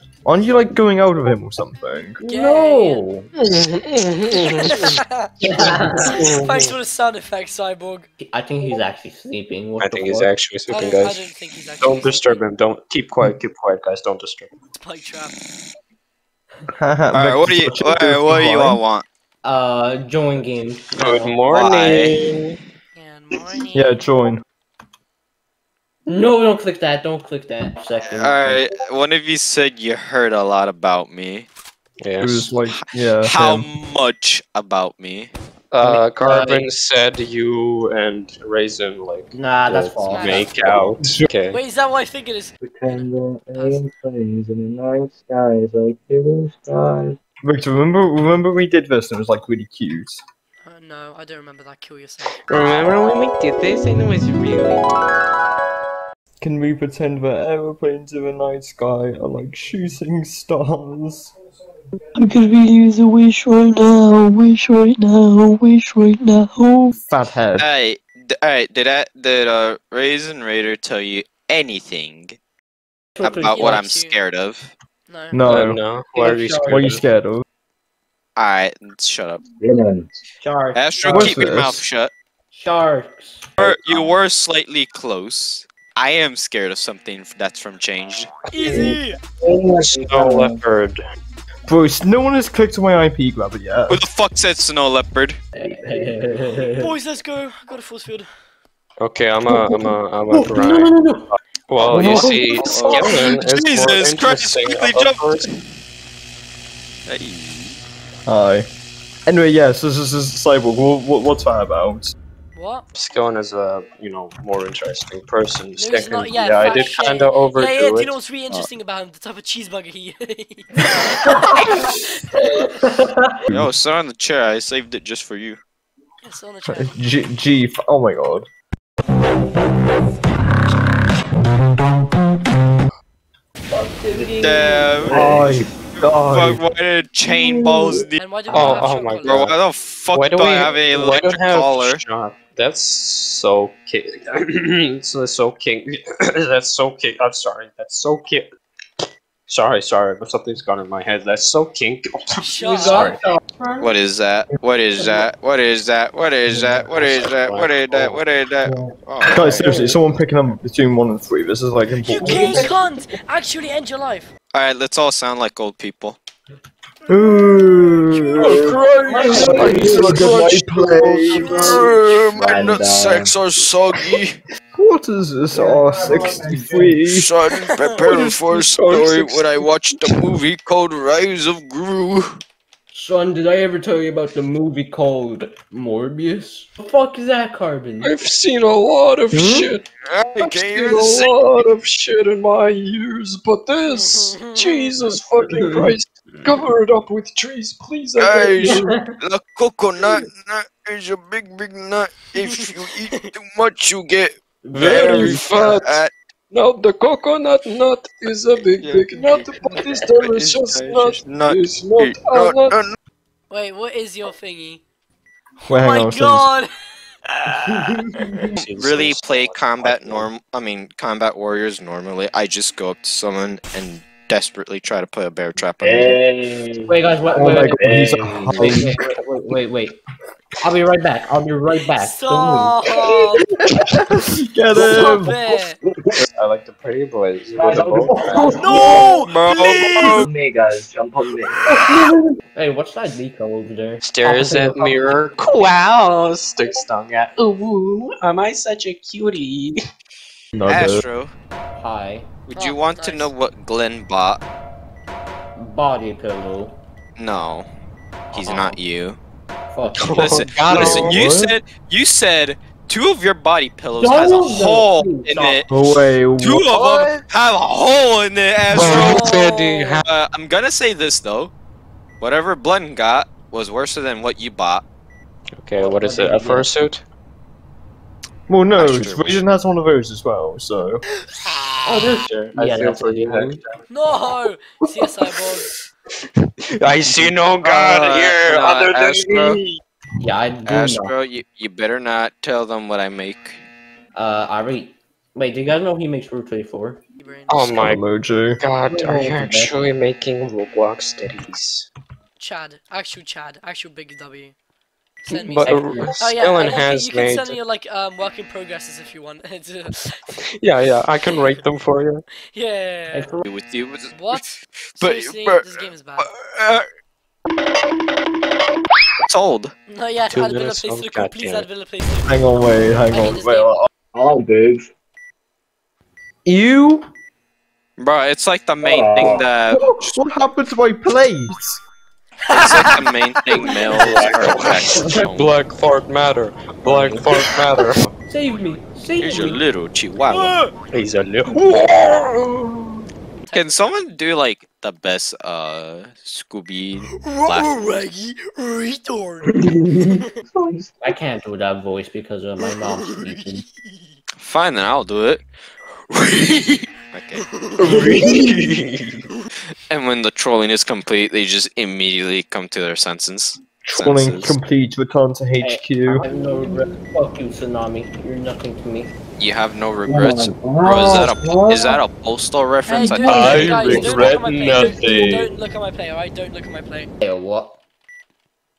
Aren't you like going out with him or something? No! Thanks for the sound effect, Cyborg. I think he's actually sleeping. What I think he's fuck? actually I sleeping, don't, I guys. don't think he's actually. Don't disturb him. Don't keep quiet. Keep quiet, guys. Don't disturb him. Spike trap. Alright, what do you alright, what do you all want? Uh, join game. Good morning. Good morning. Yeah, join. No, don't click that. Don't click that. Second. Alright, one of you said you heard a lot about me. It was Yes. like, yeah. How him. much about me? Uh, Carbon said you and Raisin like Nah, that's did false. make out. Okay. Wait, is that what I think it is? Pretend alien planes in the night skies like blue skies. Victor, remember remember we did this and it was like really cute. Uh, no, I don't remember that. Kill yourself. Remember when we did this and it was really Can we pretend that aeroplanes in the night sky are like shooting stars? I could really use a wish right now, wish right now, wish right now. Fat head. Alright, d- alright, did I did uh Raisin Raider tell you anything about what I'm you. scared of? No. No. Uh, no. Why are you What What are you scared? scared of? Alright, shut up. Sharks. Astro, keep your mouth shut. Sharks. Or- You were slightly close. I am scared of something that's from changed. Easy. Snow leopard. Bro, no one has clicked on my IP grabber yet. Who the fuck said snow leopard? Boys, let's go. I got a force field. Okay, I'm a I'm a I'm Oh, a no, no, no, no. Well, you see, Skeleton is more Jesus Christ, interesting quickly of jump. course. Hey. Hi. Anyway, yes, this is, this is Cyborg. What, what, what's that about? What? Skeleton is a you know more interesting person. he's Second, not- yeah, yeah, I did shit. kind of overdo yeah, yeah. Do it. you know what's really uh. interesting about him? The type of cheeseburger he eats. Yo, sit on the chair. I saved it just for you. It's on the chair. G, G, f- oh my god. Damn. Oh, Oh, fuck, why did chain balls need? And why do Oh, oh my god. Bro, why the fuck Why do do we I have a why do electric we have collar? shot? That's so ki- That's so king. That's so king. I'm sorry. That's so king. Sorry, sorry, but something's gone in my head. That's so kink. Shut sorry. What is that? What is that? What is that? What is that? What is that? What is that? What is that? Oh, Guys, seriously, someone pick a number between 1 and 3. This is like important. You important. gay cunt! Actually end your life. Alright, let's all sound like old people. My And, nut uh, sacks are soggy. What is this R63? Son, prepare for a story when I watched the movie called Rise of Gru. Son, did I ever tell you about the movie called Morbius? The fuck is that, Carbon? I've seen a lot of Hmm? shit. I I've seen a say. lot of shit in my years, but this, Jesus fucking Christ, cover it up with trees, please. I Guys, the coconut nut is a big, big nut. If you eat too much, you get Very very fat. fat. Now the coconut nut is a big, Yeah, big nut, but this delicious nut Nut. is not Eat a nut, nut. nut, Wait, what is your thingy? Wait, hang oh my god! really play combat norm I mean combat warriors normally. I just go up to someone and desperately try to put a bear trap on them. Hey. Wait, guys, wait, Oh wait, my wait, god, he's a Hey. wait, wait, wait, wait, wait. I'll be right back. I'll be right back. Don't Stop! Get him! I like the pretty boys. Guys, No! Bro, Please! me, guys. Jump on me. Hey, what's that Nico over there? Stares at mirror. Wow! Sticks tongue at. Ooh, am I such a cutie? No. Astro, Hi. would you Oh, want to know what Glenn bought? Body pillow. No. He's Uh-uh. not you. Fuck. you. Listen, got listen, you What? said you said two of your body pillows has a hole please, in it. Oh, wait, Two what? of them have a hole in it, Astro. Oh. Uh, I'm gonna say this though. Whatever Blenn got was worse than what you bought. Okay, what is it? A fursuit? Well, no, That's. Vision has one of those as well, so. Oh, there's. Sure, Yeah, I feel that's for you. No! CSI boss. I see no god Uh, here no, other than Astro. me. Yeah, I do know. You, you better not tell them what I make. Uh, I read. Wait, do you guys know he makes Route 24? Oh my Emoji. god, are you actually making Roblox studies? Chad. Actual Chad. Actual Big W. Send me But some. uh, Oh yeah, Skillen and, uh, has you can made. send me your like um work in progresses if you want. Yeah, yeah, I can rate them for you. yeah. Hey, for- With you, with What? But- Seriously, but- this game is bad. Uh, sold. No, yeah, two add Villa minutes Play of Circle. Please goddamn add Villa Play Circle. Hang on, wait, hang I on, wait. game. uh, Oh, dude. You? Bro, it's like the main Aw. thing that What happened to my plate? It's like the main thing males are attracted to. Black fart matter. Black fart matter. Save me! Save Here's your me! little chihuahua. He's a little. Can someone do like the best uh Scooby laugh? Raggy retard. I can't do that voice because of my mom's speaking. Fine, then I'll do it. okay. and when the trolling is complete, they just immediately come to their senses. Trolling Senses. complete, return to HQ. I have no regret. Fuck you, Tsunami. You're nothing to me. You have no regrets. Bro, is that a is that a postal reference? dude, I guys, think- don't look at my play. Don't, nothing. don't look at my play, alright? Don't look at my play. Hey, what?